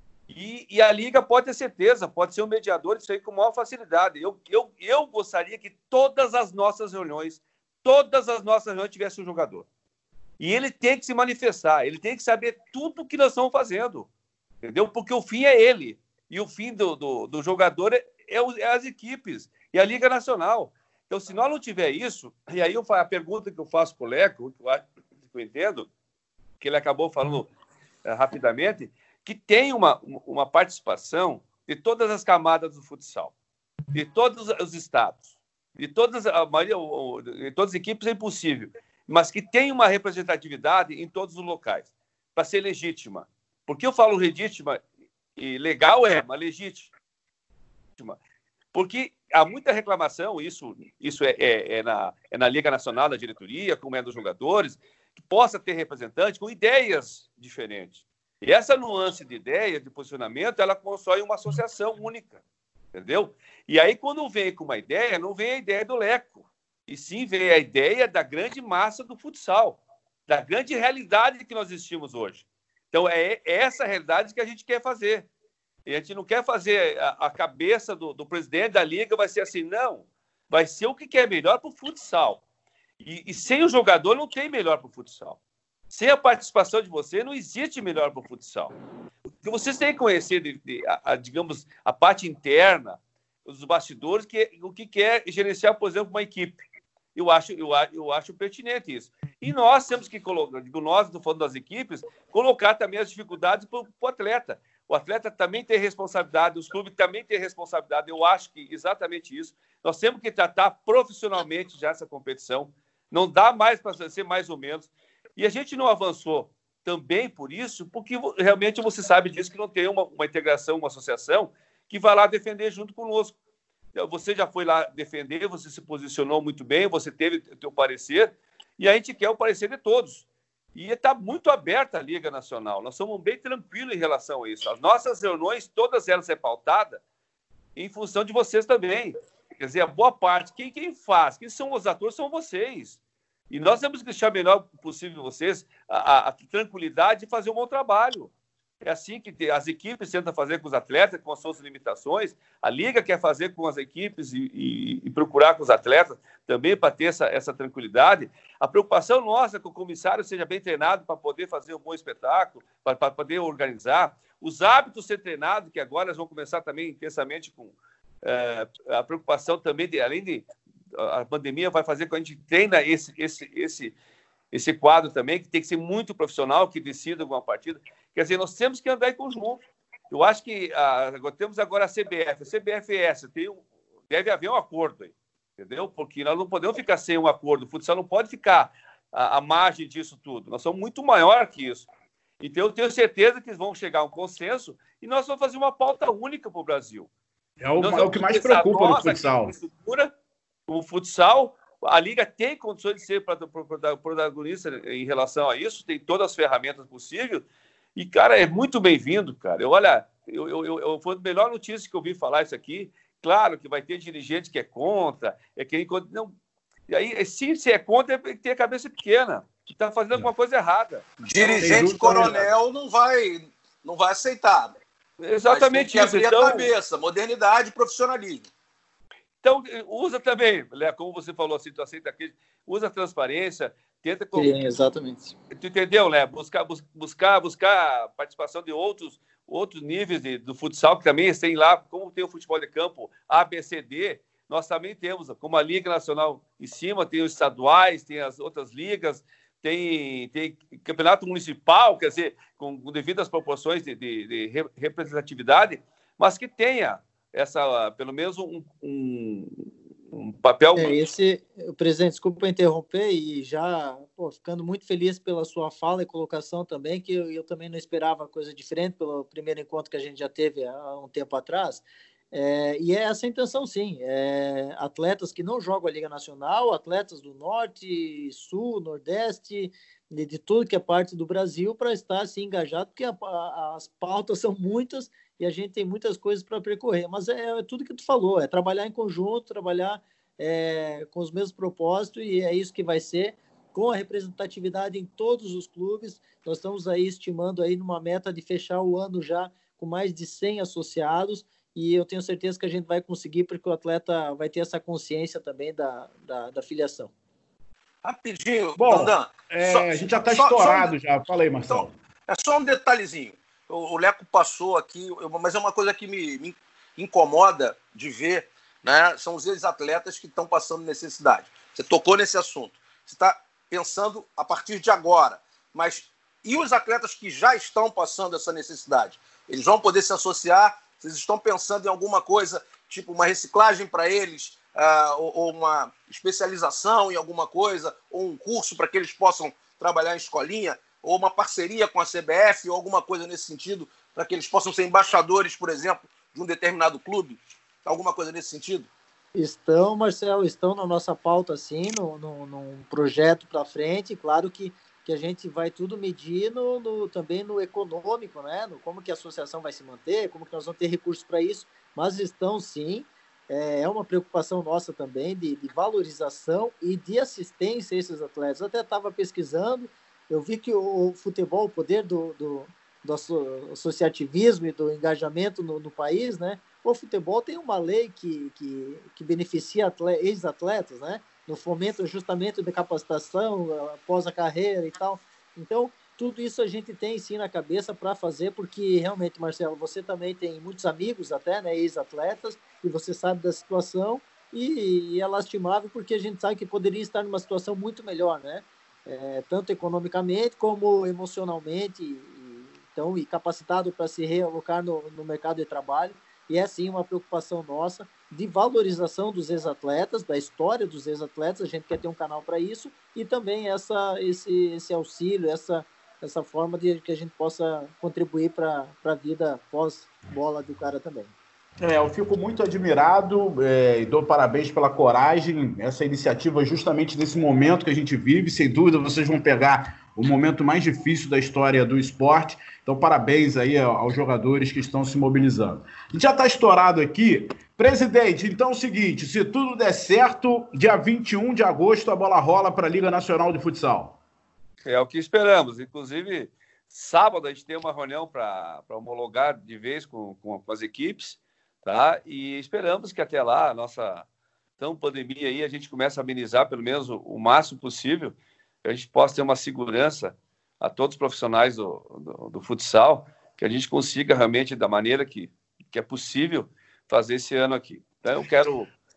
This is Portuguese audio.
E, e, a Liga pode ter certeza, pode ser um mediador isso aí com maior facilidade. Eu, eu, eu gostaria que todas as nossas reuniões, todas as nossas reuniões tivessem um jogador. E ele tem que se manifestar, ele tem que saber tudo o que nós estamos fazendo. Entendeu? Porque o fim é ele. E o fim do, do, do jogador é, é, é as equipes e a Liga Nacional. Então, se nós não tiver isso, e aí eu, a pergunta que eu faço para o Leco, que eu, que eu entendo, que ele acabou falando é, rapidamente, que tem uma, uma participação de todas as camadas do futsal, de todos os estados, de todas, a maioria, de todas as equipes é impossível, mas que tem uma representatividade em todos os locais, para ser legítima. Porque eu falo legítima e legal é, mas legítima. Porque há muita reclamação, isso, isso é, é, é, na, é na Liga Nacional da diretoria, como é dos jogadores, que possa ter representante com ideias diferentes. E essa nuance de ideia, de posicionamento, ela constrói uma associação única, entendeu? E aí, quando vem com uma ideia, não vem a ideia do Leco, e sim vem a ideia da grande massa do futsal, da grande realidade que nós existimos hoje. Então, é essa realidade que a gente quer fazer. E a gente não quer fazer a, a cabeça do, do, presidente da liga, vai ser assim, não. Vai ser o que é melhor para o futsal. E, e, sem o jogador não tem melhor para o futsal. Sem a participação de você, não existe melhor para o futsal. Vocês têm que conhecer, de, de, a, a, digamos, a parte interna, os bastidores, que, o que quer gerenciar, por exemplo, uma equipe. Eu acho, eu, eu acho pertinente isso. E nós temos que colocar, digo nós, do fundo das equipes, colocar também as dificuldades para o atleta. O atleta também tem responsabilidade, os clubes também têm responsabilidade. Eu acho que exatamente isso. Nós temos que tratar profissionalmente já essa competição. Não dá mais para ser mais ou menos. E a gente não avançou também por isso, porque realmente você sabe disso que não tem uma, uma integração, uma associação que vai lá defender junto conosco. Você já foi lá defender, você se posicionou muito bem, você teve o teu parecer, e a gente quer o parecer de todos. E está muito aberta a Liga Nacional. Nós somos bem tranquilos em relação a isso. As nossas reuniões, todas elas é pautada em função de vocês também. Quer dizer, a boa parte, quem, quem faz, quem são os atores, são vocês. E nós temos que deixar melhor possível vocês a, a, a tranquilidade de fazer um bom trabalho. É assim que as equipes tentam fazer com os atletas, com as suas limitações. A Liga quer fazer com as equipes e, e, e procurar com os atletas também para ter essa, essa tranquilidade. A preocupação nossa é que o comissário seja bem treinado para poder fazer um bom espetáculo, para, poder organizar. Os hábitos ser treinados, que agora eles vão começar também intensamente com é, a preocupação também, de, além de a pandemia, vai fazer com que a gente treina esse, esse, esse, esse quadro também, que tem que ser muito profissional, que decida alguma partida. Quer dizer, nós temos que andar em conjunto. Eu acho que ah, temos agora a CBF, a CBFS, tem deve haver um acordo aí, entendeu? Porque nós não podemos ficar sem um acordo. O futsal não pode ficar à, à margem disso tudo. Nós somos muito maior que isso. Então, eu tenho certeza que eles vão chegar a um consenso e nós vamos fazer uma pauta única para o Brasil. É o, é o que mais preocupa no futsal. O futsal, a Liga tem condições de ser protagonista em relação a isso, tem todas as ferramentas possíveis, E, cara, é muito bem-vindo, cara. Eu, olha, eu, eu, eu, foi a melhor notícia que eu ouvi falar isso aqui. Claro que vai ter dirigente que é contra, é quem não. E aí, se, se é contra, tem que ter a cabeça pequena, que está fazendo alguma coisa errada. Dirigente coronel não vai, não vai aceitar. Exatamente isso. Abrir então, a cabeça, modernidade, profissionalismo. Então, usa também, Léo, como você falou, assim, tu aceita usa a transparência, tenta... Sim, exatamente. Tu entendeu, Léo? Buscar, buscar, buscar participação de outros, outros níveis de, do futsal, que também tem lá, como tem o futebol de campo ABCD, nós também temos, como a Liga Nacional em cima, tem os estaduais, tem as outras ligas, tem, tem campeonato municipal, quer dizer, com, com devidas proporções de, de, de, representatividade, mas que tenha essa, pelo menos um, um, um papel. É, esse, presidente, desculpa interromper e já pô, ficando muito feliz pela sua fala e colocação também, que eu, eu também não esperava coisa diferente pelo primeiro encontro que a gente já teve há um tempo atrás. É, e é essa a intenção, sim. É, atletas que não jogam a Liga Nacional, atletas do Norte, Sul, Nordeste, de, de tudo que é parte do Brasil, para estar assim, engajado, porque a, a, as pautas são muitas e a gente tem muitas coisas para percorrer. Mas é, é, tudo que tu falou: é trabalhar em conjunto, trabalhar é, com os mesmos propósitos, e é isso que vai ser. Com a representatividade em todos os clubes, nós estamos aí estimando aí numa meta de fechar o ano já com mais de 100 associados e eu tenho certeza que a gente vai conseguir, porque o atleta vai ter essa consciência também da, da, da filiação. Rapidinho, Bom, é, só, a gente já está estourado, só, já. Falei, Marcelo. Então, é só um detalhezinho. O, Leco passou aqui, eu, mas é uma coisa que me, me incomoda de ver, né? São os ex-atletas que estão passando necessidade. Você tocou nesse assunto. Você está pensando a partir de agora. Mas e os atletas que já estão passando essa necessidade? Eles vão poder se associar vocês estão pensando em alguma coisa, tipo uma reciclagem para eles, uh, ou, ou, uma especialização em alguma coisa, ou um curso para que eles possam trabalhar em escolinha, ou uma parceria com a CBF, ou alguma coisa nesse sentido, para que eles possam ser embaixadores, por exemplo, de um determinado clube? Alguma coisa nesse sentido? Estão, Marcelo, estão na nossa pauta, sim, no, no, num projeto para frente. Claro que que a gente vai tudo medir no, no, também no econômico, né? No como que a associação vai se manter, como que nós vamos ter recursos para isso, mas estão sim. É, é uma preocupação nossa também de, de, valorização e de assistência a esses atletas. Eu até estava pesquisando, eu vi que o, futebol, o poder do, do, do, associativismo e do engajamento no, no país, né? O futebol tem uma lei que, que, que beneficia ex-atletas, né? no fomento justamente da capacitação após a carreira e tal. Então, tudo isso a gente tem sim na cabeça para fazer, porque realmente, Marcelo, você também tem muitos amigos até, né, ex-atletas, e você sabe da situação, e, e, é lastimável porque a gente sabe que poderia estar numa situação muito melhor, né? É, tanto economicamente como emocionalmente, e, então, e capacitado para se realocar no, no mercado de trabalho. E é sim uma preocupação nossa de valorização dos ex-atletas, da história dos ex-atletas, a gente quer ter um canal para isso, e também essa, esse, esse auxílio, essa, essa forma de que a gente possa contribuir para a vida pós-bola do cara também. É, eu fico muito admirado é, e dou parabéns pela coragem, essa iniciativa justamente nesse momento que a gente vive. Sem dúvida, vocês vão pegar o momento mais difícil da história do esporte. Então, parabéns aí aos jogadores que estão se mobilizando. A gente já está estourado aqui. Presidente, então é o seguinte: se tudo der certo, dia 21 de agosto a bola rola para a Liga Nacional de Futsal. É o que esperamos. Inclusive, sábado a gente tem uma reunião para homologar de vez com, com, as equipes, tá? E esperamos que até lá, a nossa tão pandemia aí, a gente comece a amenizar pelo menos o, o máximo possível que a gente possa ter uma segurança a todos os profissionais do, do, do futsal, que a gente consiga realmente, da maneira que, que é possível, fazer esse ano aqui. Então, eu quero